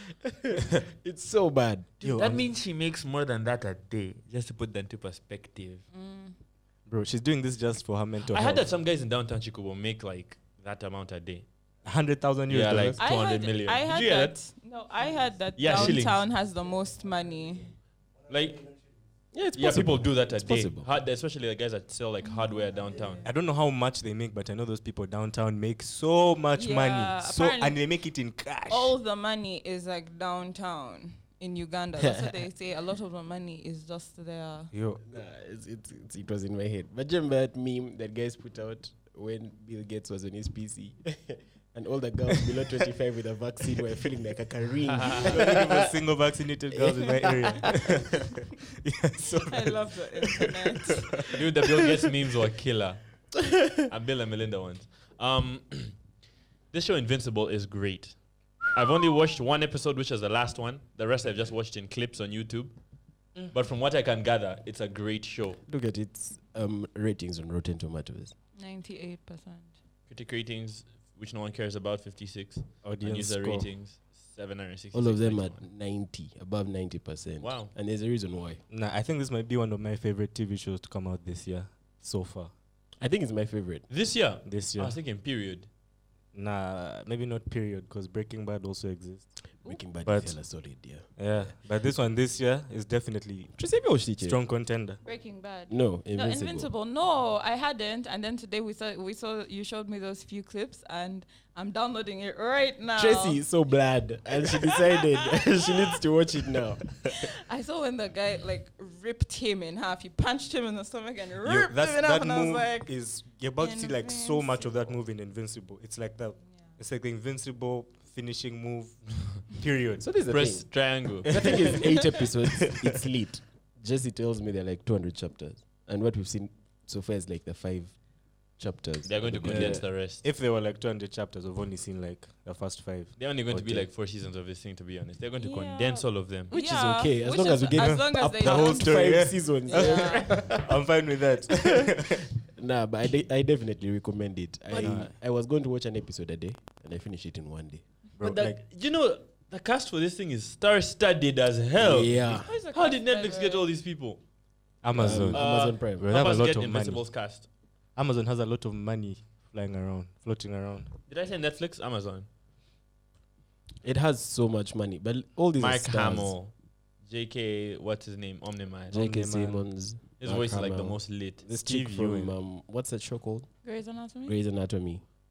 it's so bad. Yo, I'm- means she makes more than that a day, just to put that into perspective. bro, she's doing this just for her mental I health. heard that some guys in downtown Chico will make like that amount a day. hundred thousand US Yeah, like- dollars. I 200 heard, million. I Did heard you hear that, No, I heard that Yeah, shillings. downtown has the most money. Like, Yeah, it's yeah, possible. people do that a day. possible. Hard, especially the guys that sell like hardware downtown. I don't know how much they make, but I know those people downtown make so much Yeah, money. So and apparently- Oh. they make it in cash. All the money is like downtown in Uganda. That's what they say. A lot of the money is just there. Yo, Nah, it's, it's, it's, it was in my head. But do you remember that meme that guys put out when Bill Gates was on his PC? and all the girls below 25 with a vaccine were feeling like a Kareem. I'm looking for single vaccinated girls in my area. yeah, so I love the internet. Dude, the Bill Gates memes were killer. and Bill and Melinda ones. Um, this show Invincible is great. I've only watched one episode, which is the last one. The rest I've just watched in clips on YouTube. But from what I can gather, it's a great show. Look at its um, ratings on Rotten Tomatoes. 98%. Critic ratings, which no one cares about, 56. And Audience user score. ratings, 766. All of them Like, at 90, above 90%. Wow. And there's a reason why. Nah, I think this might be one of my favorite TV shows to come out this year so far. I think it's my favorite. This year, This I year. was thinking period. Nah, maybe not period because Breaking Bad also exists. Breaking Bad But- is hella solid, yeah. Yeah, but this one this year is definitely strong contender. Breaking Bad. No, No, Invincible. Invincible. No, I hadn't. And then today we saw we saw you showed me those few clips, and I'm downloading it right now. Tracy is so bad, and she decided she needs to watch it now. I saw when the guy like ripped him in half. He punched him in the stomach and ripped Yo, that's, him in half, that and I was move like, is you're about to see like so much of that move in Invincible. It's like that. It's like the Invincible finishing move. period. So this is the Press thing. triangle. I think it's eight episodes. It's lit. Jesse tells me they're like 200 chapters, and what we've seen so far is like the five chapters. They're going to Yeah. condense the rest. if there were like 200 chapters, I've only seen like the first five. They're only going to be Okay. like four seasons of this thing, to be honest. They're going to Yeah. condense all of them. Which is Yeah, okay, as which long is- as we get as long as up they the don't- whole story, five yeah. seasons. Yeah. I'm fine with that. Nah, but I, de- I definitely recommend it. I, But- I was going to watch an episode a day, and I finished it in one day. Bro, but the, like, you know, the cast for this thing is star-studded as hell. Yeah. Where's the How did cast Netflix by get the all way? these people? Amazon. Uh, Amazon Prime. Bro, they have a Amazon lot of get money. Invincible's cast. Amazon has a lot of money flying around, floating around. Did I say Netflix? Amazon. It has so much money, but all these are Mike stars. Hamill, J.K. What's his name? Omnimind. J.K. Omni-Man. Simmons. His Mark voice is like the Hamill. most lit. This Steve chick from Ewing. um, what's that show called? Grey's Anatomy? Grey's Anatomy.